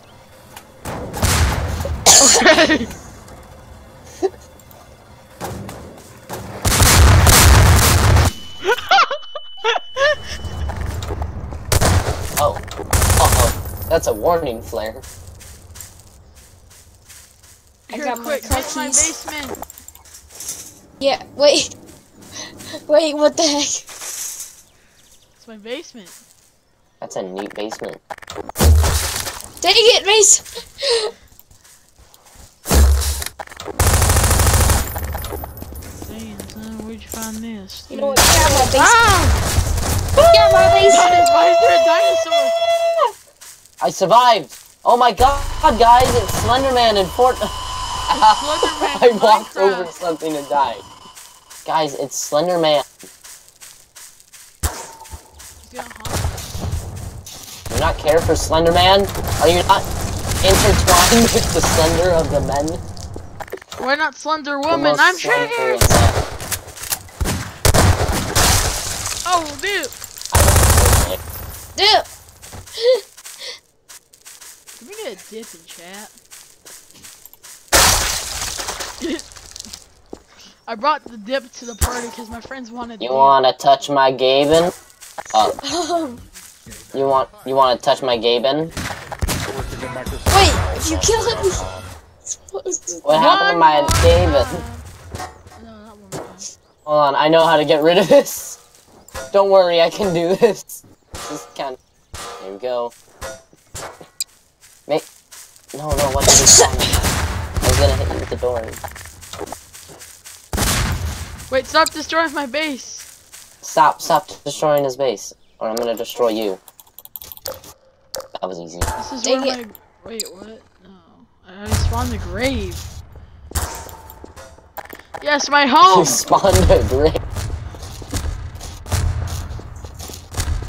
Okay. Oh. Uh-oh. That's a warning flare. I got my quick, car get my basement. Yeah, wait. Wait, what the heck? It's my basement. That's a neat basement. Dang it, Mace! Damn, son, where'd you find this? You know what? Get out of my base. Ah! Get out of my base! Why is there a dinosaur? I survived! Oh my god, guys, it's Slenderman in Fort... Slenderman I walked Minecraft. over something and died. Guys, it's Slenderman. He's gonna haunt us. Do you not care for Slender Man? Are you not intertwined with the slender of the men? Why not Slender Woman? I'm sure. Oh, dude. Dude! Can we get a dip in chat? I brought the dip to the party because my friends wanted You wanna touch my Gaben? Oh, Um, you want you wanna touch my Gaben? wait, if you kill him... What happened to my One more Gaben? time. No, not one more time. Hold on, I know how to get rid of this. Don't worry, I can do this. Just kind There we go. Make. No, no, what did you? I was gonna hit you with the door. Wait, stop destroying my base. Stop, stop destroying his base, or I'm gonna destroy you. That was easy. This is Dang where my. Wait, what? No. I spawned the grave. Yes, my You home! spawned a grave.